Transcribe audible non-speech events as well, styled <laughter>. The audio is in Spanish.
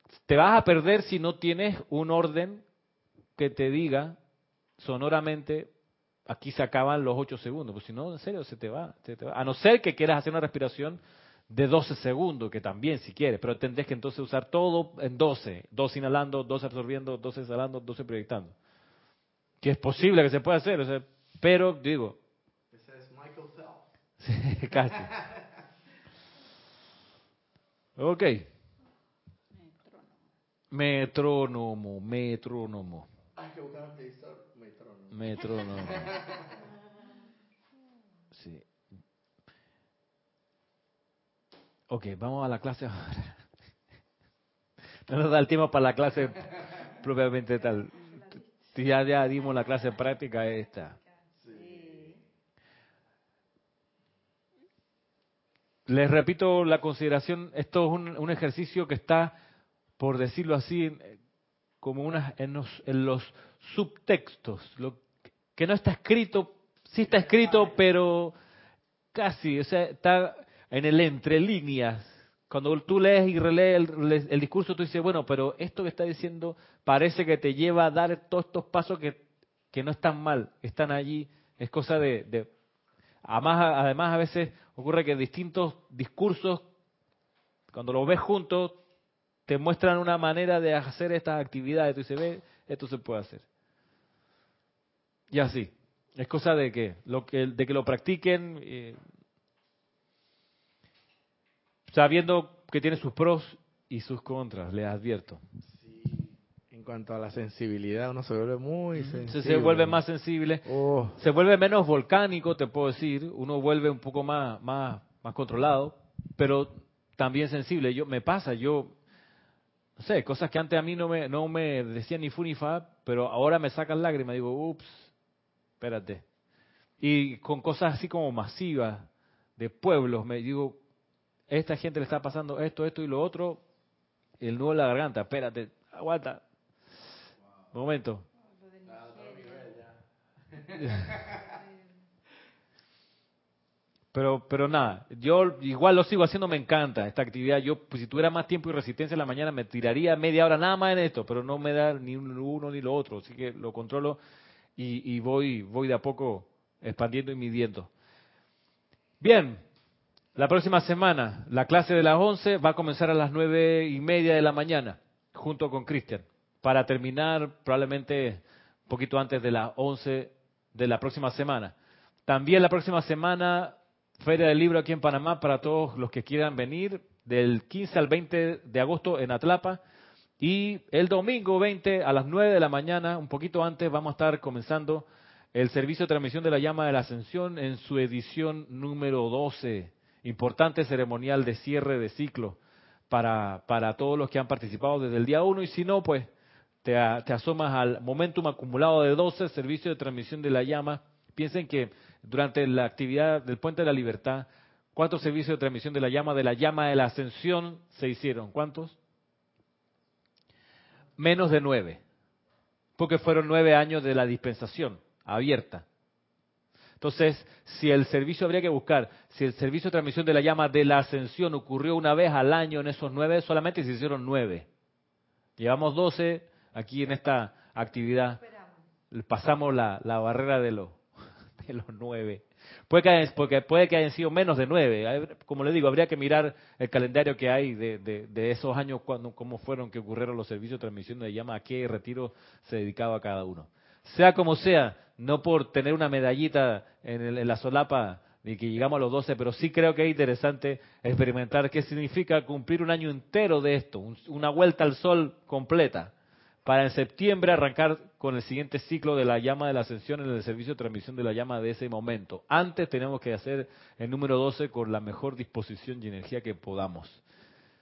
te vas a perder si no tienes un orden que te diga sonoramente aquí se acaban los 8 segundos, pues si no, en serio, se te, va, A no ser que quieras hacer una respiración de 12 segundos, que también si quieres, pero tendrás que entonces usar todo en 12, 12 inhalando, 12 absorbiendo, 12 exhalando, 12 proyectando. Que es posible que se pueda hacer, pero digo... Ese es Michael Phelps. <laughs> Sí, casi. Ok. Metrónomo, metrónomo. Hay que buscar Metrónomo. Sí. <laughs> Ok, vamos a la clase ahora. <laughs> No nos da el tiempo para la clase propiamente tal. Ya, ya dimos la clase práctica esta. Les repito la consideración, esto es un, un ejercicio que está, por decirlo así, como unas en los, en los subtextos, lo que no está escrito, sí está escrito, pero casi, o sea, está en el entre líneas. Cuando tú lees y relees el, discurso, tú dices, bueno, pero esto que está diciendo parece que te lleva a dar todos estos pasos que, que no están mal, están allí, es cosa de... de además, además, a veces ocurre que distintos discursos, cuando los ves juntos, te muestran una manera de hacer estas actividades. Tú dices, ve, esto se puede hacer. Y así. Es cosa de que lo, que, de que lo practiquen eh, sabiendo que tiene sus pros y sus contras, les advierto. Sí. En cuanto a la sensibilidad, uno se vuelve muy sensible. Se, vuelve más sensible, oh. se vuelve menos volcánico, te puedo decir, uno vuelve un poco más, más, más controlado, pero también sensible. Yo me pasa, yo no sé, cosas que antes a mí no me, no me decían ni fu ni fa, pero ahora me sacan lágrimas, digo, ups, espérate. Y con cosas así como masivas, de pueblos, me digo, esta gente le está pasando esto, esto y lo otro, el nudo en la garganta, espérate, aguanta. Momento. Pero, pero nada, yo igual lo sigo haciendo, me encanta esta actividad. Yo, pues, si tuviera más tiempo y resistencia en la mañana, me tiraría media hora nada más en esto, pero no me da ni uno ni lo otro, así que lo controlo y, voy, voy de a poco expandiendo y midiendo. Bien, la próxima semana, la clase de las 11 va a comenzar a las nueve y media de la mañana, junto con Cristian, para terminar probablemente un poquito antes de las 11 de la próxima semana. También la próxima semana Feria del Libro aquí en Panamá para todos los que quieran venir, del 15 al 20 de agosto en Atlapa. Y el domingo 20 a las 9 de la mañana, un poquito antes, vamos a estar comenzando el servicio de transmisión de la llama de la ascensión en su edición número 12. Importante ceremonial de cierre de ciclo para, para todos los que han participado desde el día 1 y si no, pues te, asomas al momentum acumulado de 12, servicio de transmisión de la llama. Piensen que durante la actividad del Puente de la Libertad, ¿cuántos servicios de transmisión de la llama, de la llama de la ascensión se hicieron? ¿Cuántos? Menos de nueve, porque fueron nueve años de la dispensación abierta. Entonces, si el servicio habría que buscar, si el servicio de transmisión de la llama de la ascensión ocurrió una vez al año en esos nueve, solamente se hicieron nueve. Llevamos doce aquí en esta actividad. Pasamos la, barrera de, los <laughs> de los nueve. Puede que, porque puede que hayan sido menos de nueve. Como le digo, habría que mirar el calendario que hay de, de, esos años, cuando, cómo fueron que ocurrieron los servicios de transmisión de llama, a qué retiro se dedicaba cada uno. Sea como sea, no por tener una medallita en, la solapa de que llegamos a los 12, pero sí creo que es interesante experimentar qué significa cumplir un año entero de esto, una vuelta al sol completa, para en septiembre arrancar con el siguiente ciclo de la llama de la ascensión en el servicio de transmisión de la llama de ese momento. Antes tenemos que hacer el número 12 con la mejor disposición y energía que podamos.